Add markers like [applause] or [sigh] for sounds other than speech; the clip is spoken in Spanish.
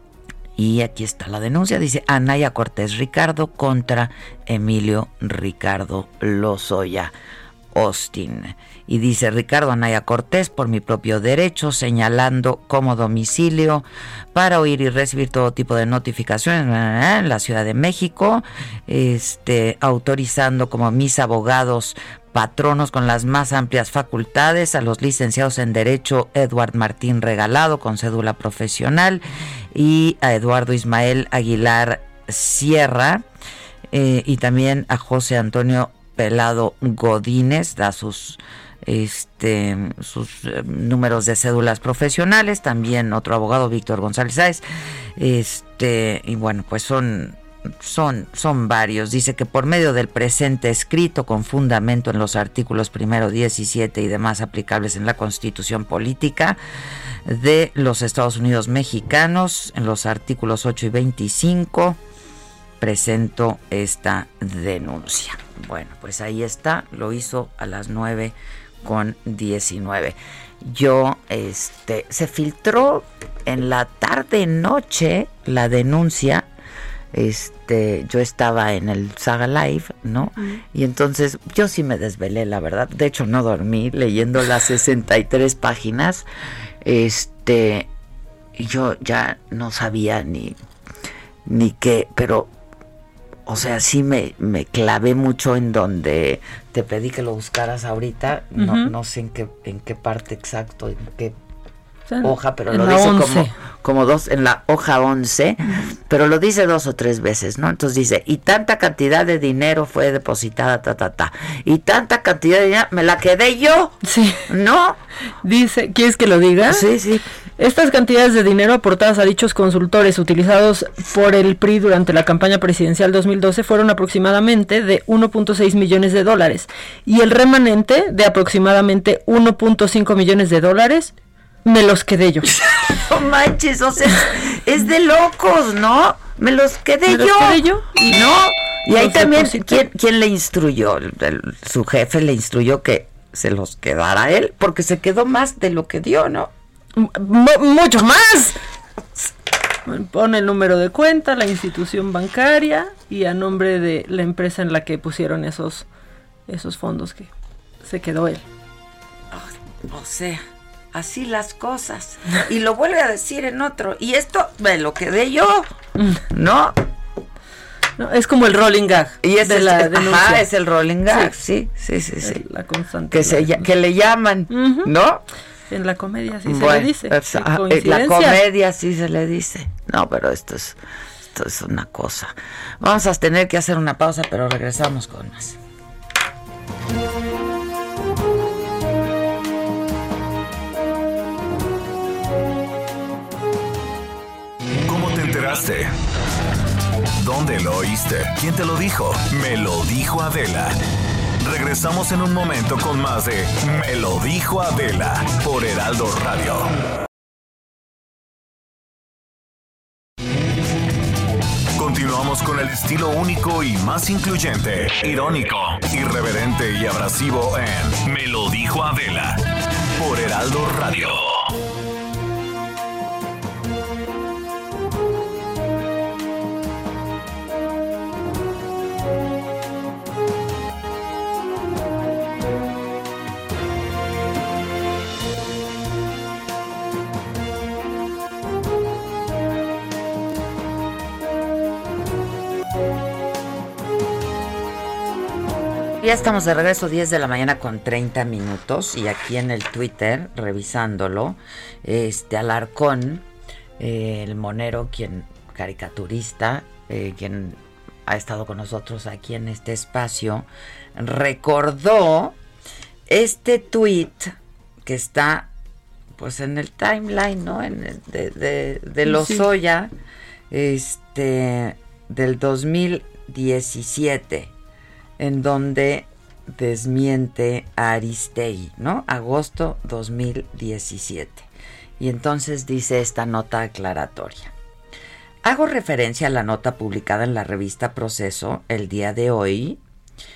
y aquí está la denuncia, dice Anaya Cortés Ricardo contra Emilio Ricardo Lozoya Austin. Y dice Ricardo Anaya Cortés, por mi propio derecho, señalando como domicilio para oír y recibir todo tipo de notificaciones en la Ciudad de México, este, autorizando como mis abogados patronos con las más amplias facultades, a los licenciados en Derecho Edward Martín Regalado con cédula profesional y a Eduardo Ismael Aguilar Sierra eh, y también a José Antonio Pelado Godínez, da sus este sus eh, números de cédulas profesionales, también otro abogado Víctor González Sáez, este y bueno, pues son son, son varios. Dice que por medio del presente escrito con fundamento en los artículos primero 17 y demás aplicables en la Constitución Política de los Estados Unidos Mexicanos, en los artículos 8 y 25, presento esta denuncia. Bueno, pues ahí está, lo hizo a las 9 con 19. Yo, este, se filtró en la tarde noche la denuncia este, yo estaba en el Saga Live, ¿no? Y entonces yo sí me desvelé, la verdad. De hecho, no dormí leyendo las 63 páginas. Este, yo ya no sabía ni, ni qué, pero, o sea, sí me, me clavé mucho en donde te pedí que lo buscaras ahorita. No, no sé en qué, en qué parte exacto, en qué hoja, pero lo dice como, como dos, en la hoja 11, pero lo dice dos o tres veces, ¿no? Entonces dice, y tanta cantidad de dinero fue depositada, ta, ta, ta, y tanta cantidad de dinero, me la quedé yo, sí. ¿no? Dice, ¿quieres que lo diga? Sí, sí. Estas cantidades de dinero aportadas a dichos consultores utilizados por el PRI durante la campaña presidencial 2012 fueron aproximadamente de 1.6 millones de dólares y el remanente de aproximadamente 1.5 millones de dólares me los quedé yo. [laughs] no manches, o sea, es, de locos, ¿no? Me los quedé ¿Me yo. Los quedé yo. Y no. Y ahí también, ¿quién, ¿quién, le instruyó? su jefe le instruyó que se los quedara él, porque se quedó más de lo que dio, ¿no? Mucho más. Pone el número de cuenta, la institución bancaria y a nombre de la empresa en la que pusieron esos, esos fondos que se quedó él. o sea así las cosas. Y lo vuelve a decir en otro. Y esto me lo quedé yo. ¿no? No, es como el rolling gag. Y es de el, la ajá, denuncia. es el rolling gag, sí, sí, sí, sí. La constante. Que, se, que le llaman, ¿no? En la comedia sí se le dice. Qué ah, eh, la comedia sí se le dice. No, pero esto es, esto es una cosa. Vamos a tener que hacer una pausa, pero regresamos con más. ¿Cómo te enteraste? ¿Dónde lo oíste? ¿Quién te lo dijo? Me lo dijo Adela. Regresamos en un momento con más de Me lo dijo Adela por Heraldo Radio. Continuamos con el estilo único y más incluyente, irónico, irreverente y abrasivo en Me lo dijo Adela por Heraldo Radio. Ya estamos de regreso, 10 de la mañana con 30 minutos y aquí en el Twitter, revisándolo, este Alarcón, eh, el monero, quien caricaturista, eh, quien ha estado con nosotros aquí en este espacio, recordó este tweet que está pues en el timeline, ¿no? En el de, de, de Sí. Lozoya, este, del 2017 en donde desmiente a Aristegui, ¿no? Agosto 2017. Y entonces dice esta nota aclaratoria. Hago referencia a la nota publicada en la revista Proceso el día de hoy